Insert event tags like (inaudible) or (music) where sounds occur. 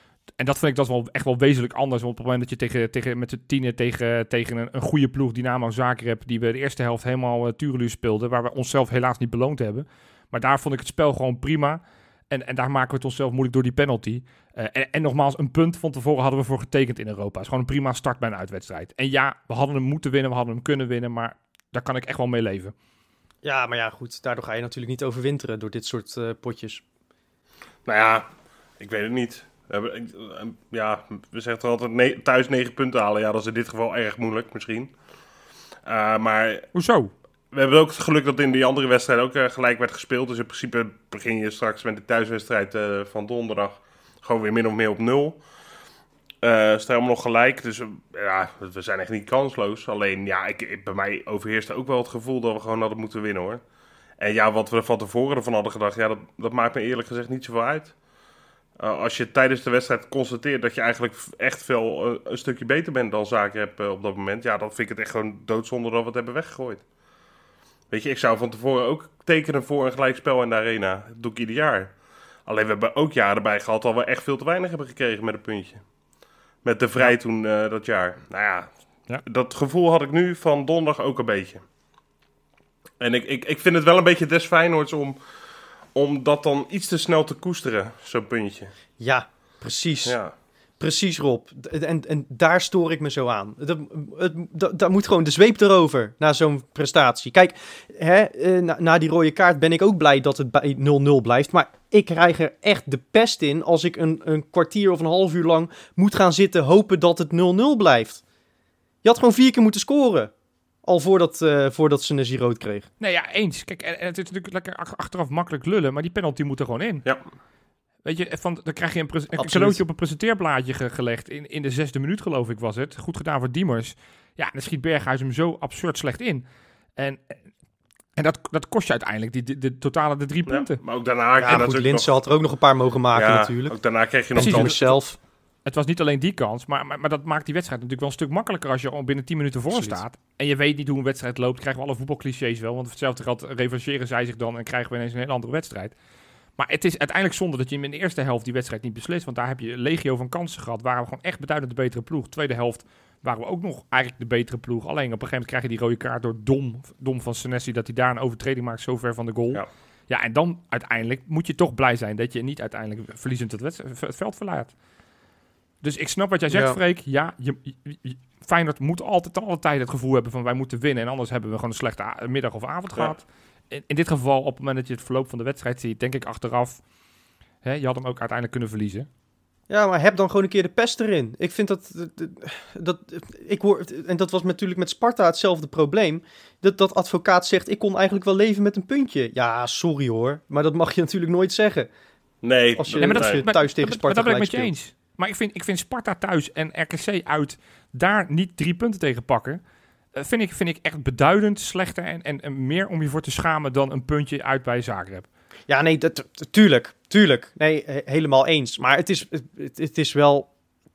En dat vind ik dat wel echt wel wezenlijk anders. Want op het moment dat je tegen, tegen, met de tienen tegen, tegen een, een goede ploeg, Dynamo Zagreb, die we de eerste helft helemaal uh, Turelu speelden, waar we onszelf helaas niet beloond hebben. Maar daar vond ik het spel gewoon prima. En, en daar maken we het onszelf moeilijk door die penalty. Eh, en, en nogmaals, een punt van tevoren hadden we voor getekend in Europa. Het is gewoon een prima start bij een uitwedstrijd. En ja, we hadden hem moeten winnen, we hadden hem kunnen winnen. Maar daar kan ik echt wel mee leven. Ja, maar ja, goed. Daardoor ga je natuurlijk niet overwinteren door dit soort eh, potjes. Nou ja, ik weet het niet. We hebben- ik- eh, Ja, we zeggen toch altijd ne- thuis negen punten halen. Ja, dat is in dit geval erg moeilijk misschien. Eh, maar Hoezo? We hebben ook het geluk dat in die andere wedstrijd ook eh, gelijk werd gespeeld. Dus in principe begin je straks met de thuiswedstrijd eh, van donderdag gewoon weer min of meer op nul. Sta helemaal nog gelijk. Dus ja, we zijn echt niet kansloos. Alleen ja, ik, bij mij overheerste ook wel het gevoel dat we gewoon hadden moeten winnen hoor. En ja, wat we van tevoren ervan hadden gedacht, ja, dat, dat maakt me eerlijk gezegd niet zoveel uit. Als je tijdens de wedstrijd constateert dat je eigenlijk echt veel een stukje beter bent dan Zagreb eh, op dat moment, ja, dan vind ik het echt gewoon doodzonde dat we het hebben weggegooid. Weet je, ik zou van tevoren ook tekenen voor een gelijkspel in de arena. Dat doe ik ieder jaar. Alleen we hebben ook jaren bij gehad dat we echt veel te weinig hebben gekregen met een puntje. Met de vrij toen eh, dat jaar. Nou ja, Ja. dat gevoel had ik nu van donderdag ook een beetje. En ik, ik, ik vind het wel een beetje des Feyenoords om, om dat dan iets te snel te koesteren, zo'n puntje. Ja, precies. Ja. Precies, Rob. En, en daar stoor ik me zo aan. Dat, het, dat, daar moet gewoon de zweep erover na zo'n prestatie. Kijk, hè, eh, na, na die rode kaart ben ik ook blij dat het bij 0-0 blijft. Maar ik krijg er echt de pest in als ik een, een kwartier of een half uur lang moet gaan zitten hopen dat het 0-0 blijft. Je had gewoon vier keer moeten scoren. Al voordat, eh voordat Senesi rood kreeg. Nee, ja, eens. Kijk, en, en het is natuurlijk lekker ach- achteraf makkelijk lullen, maar die penalty moet er gewoon in. Ja. Weet je, van, dan krijg je een, een cadeautje op een presenteerblaadje ge- gelegd. In, in de zesde minuut, geloof ik, was het. Goed gedaan voor Diemers. Ja, en dan schiet Berghuis hem zo absurd slecht in. En, en dat, dat kost je uiteindelijk die, de, de totale de drie Ja, punten. maar ook daarna Ja, goed, natuurlijk Linse nog... had er ook nog een paar mogen maken ja, natuurlijk. Ook daarna kreeg je nog Precies, kans. Diemers zelf. Het was niet alleen die kans, maar, maar, maar dat maakt die wedstrijd natuurlijk wel een stuk makkelijker als je al binnen 10 minuten voor Absoluut. staat. En je weet niet hoe een wedstrijd loopt, krijgen we alle voetbalclichés wel. Want hetzelfde geldt, revancheren zij zich dan en krijgen we ineens een hele andere wedstrijd. Maar het is uiteindelijk zonde dat je hem in de eerste helft die wedstrijd niet beslist. Want daar heb je legio van kansen gehad. Waren we gewoon echt beduidend de betere ploeg. Tweede helft waren we ook nog eigenlijk de betere ploeg. Alleen op een gegeven moment krijg je die rode kaart door Dom, Dom van Senesi. Dat hij daar een overtreding maakt zo ver van de goal. Ja. Ja, en dan uiteindelijk moet je toch blij zijn dat je niet uiteindelijk verliezend het, veld verlaat. Dus ik snap wat jij zegt, Ja. Freek. Ja, je, Feyenoord moet altijd alle tijd het gevoel hebben van wij moeten winnen. En anders hebben we gewoon een slechte middag of avond Ja. gehad. In, in dit geval, op het moment dat je het verloop van de wedstrijd ziet, denk ik achteraf... Hè, je had hem ook uiteindelijk kunnen verliezen. Ja, maar heb dan gewoon een keer de pest erin. Ik vind dat, dat, dat ik hoor, en dat was natuurlijk met Sparta hetzelfde probleem. Dat, dat advocaat zegt, ik kon eigenlijk wel leven met een puntje. Ja, sorry hoor, maar dat mag je (laughs) natuurlijk nooit zeggen. Nee, Als je, Nee, maar dat- als je thuis tegen maar- Sparta maar dat ben ik met je eens. Maar ik vind, ik vind Sparta thuis en RKC uit daar niet drie punten tegen pakken... eh, vind, ik, vind ik echt beduidend slechter en, en, meer om je voor te schamen dan een puntje uit bij Zagreb. Ja, nee, dat, tuurlijk, tuurlijk. Nee, he- helemaal eens. Maar het is, het, is wel